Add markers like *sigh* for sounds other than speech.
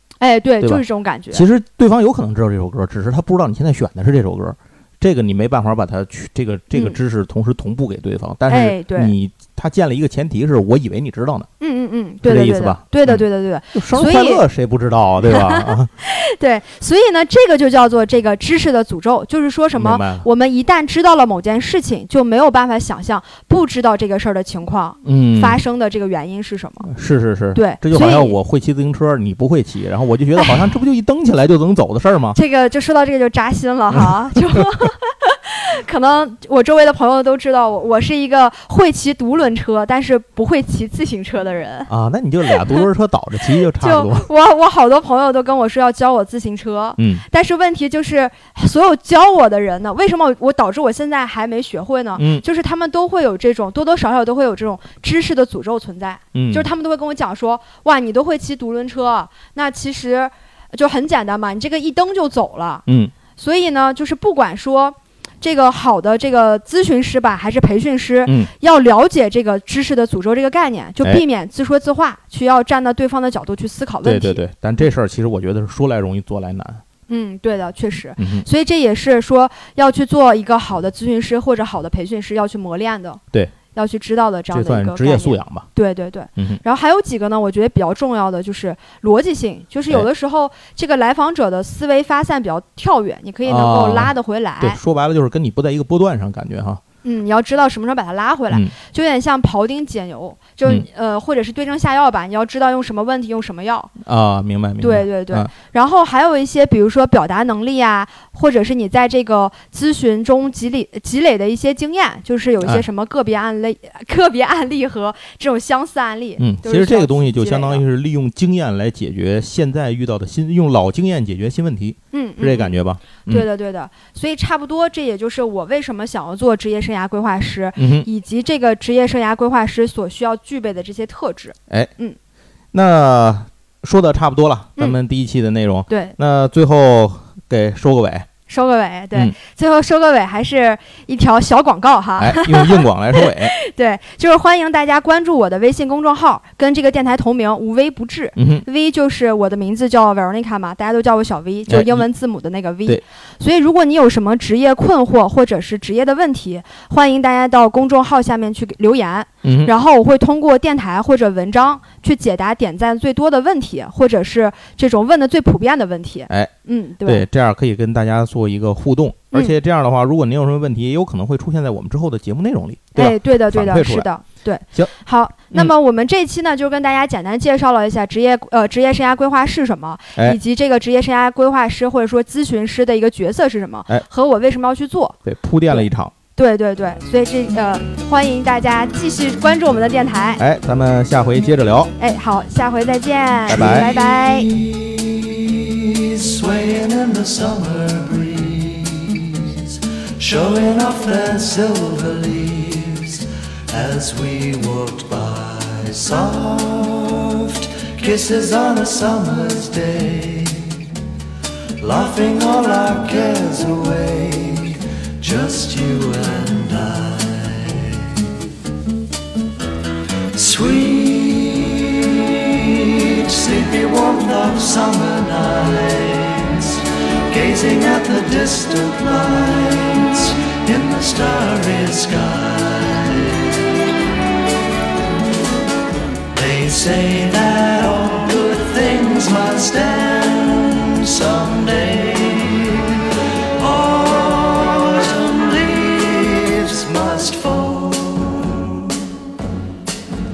哎，嗯对，对就吧是这种感觉。其实对方有可能知道这首歌，只是他不知道你现在选的是这首歌。这个你没办法把它去这个这个嗯知识同时同步给对方，但哎对是你他建了一个前提是我以为你知道呢，嗯嗯嗯，对这的意对思的吧，对的嗯对的对的就生所以日快乐谁不知道啊，对吧？啊，对。所以呢，这个就叫做这个知识的诅咒，就是说 *laughs* 什明么？白了？我们一旦知道了某件事情，就没有办法想象不知道这个事儿的情况嗯，发生的这个原因是什么。是是是，对这就所好像以我会骑自行车，你不会骑，然后我就觉得好像这不就一蹬起来就能走的事儿吗？ *laughs* 这个就说到这个就扎心了哈，就。 *laughs* 可能我周围的朋友都知道我，我是一个会骑独轮车，但是不会骑自行车的人。啊，那你就俩独轮车倒着骑就差就不多。我我好多朋友都跟我说要教我自行车，嗯但是问题就是所有教我的人呢，为什么我我导致我现在还没学会呢？嗯就是他们都会有这种多多少少都会有这种知识的诅咒存在，嗯，就是他们都会跟我讲说，哇，你都会骑独轮车，那其实就很简单嘛，你这个一蹬就走了。嗯所以呢，就是不管说这个好的这个咨询师吧，还是培训师，嗯要了解这个知识的诅咒这个概念，就哎避免自说自话，去要站到对方的角度去思考问对题。对对，但这事儿其实我觉得是说来容易做来难。嗯，对的，确实。嗯哼，所以这也是说要去做一个好的咨询师或者好的培训师要去磨练的，对，要去知道的这样这的一算个职业概素念。养吧。对对对，嗯哼，然后还有几个呢，我觉得比较重要的就是逻辑性，就是有对的时候这个来访者的思维发散比较跳跃，你可以能哦够拉得回来。对，说白了就是跟你不在一个波段上，感觉哈。嗯，你要知道什么时候把它拉回来，嗯就有点像庖丁解牛，就、嗯呃或者是对症下药吧，你要知道用什么问题用什么药。啊，明白明白。对对对，啊然后还有一些，比如说表达能力啊，或者是你在这个咨询中积累积累的一些经验，就是有一哎些什么个别案例、个别案例和这种相似案例。嗯，都其是实需要这个东西就积累相当于的是利用经验来解决现在遇到的新，用老经验解决新问题，嗯，是这感觉。觉吧？嗯对的，对的，所以差不多，这也就是我为什么想要做职业生涯规划师，嗯哼，以及这个职业生涯规划师所需要具备的这些特质。那说的差不多了，嗯咱们第一期的内容，对，那最后给收个尾，收个尾，对，嗯最后收个尾还是一条小广告哈，哎，用硬广来收 *laughs* 尾，对，就是欢迎大家关注我的微信公众号，跟这个电台同名，无微不至。嗯哼， V 就是我的名字叫 Veronica 嘛，大家都叫我小 V，就是英文字母的那个 V。哎对所以如果你有什么职业困惑或者是职业的问题，欢迎大家到公众号下面去给留言，嗯哼，然后我会通过电台或者文章去解答点赞最多的问题，或者是这种问的最普遍的问题。哎，嗯，对对，这样可以跟大家做一个互动，嗯而且这样的话，如果您有什么问题，也有可能会出现在我们之后的节目内容里，对吧？哎，对的，对反的，馈出是来的，对。行，好，那嗯么我们这期呢，就跟大家简单介绍了一下职业呃职业生涯规划是什么，哎以及这个职业生涯规划师或者说咨询师的一个角色是什么，哎和我为什么要去做。对，铺垫了一场，对对对，所以这呃，欢迎大家继续关注我们的电台。哎，咱们下回接着聊。哎，好，下回再见，拜拜拜拜 Trees Swaying in the summer breeze, showing off their silver leaves as we walked by. Soft kisses on a summer's day, laughing all our cares away. Just you and I. Sweet, sleepy warmth of summer nights, gazing at the distant lights in the starry sky. They say that all good things must end someday. Autumn leaves must fall.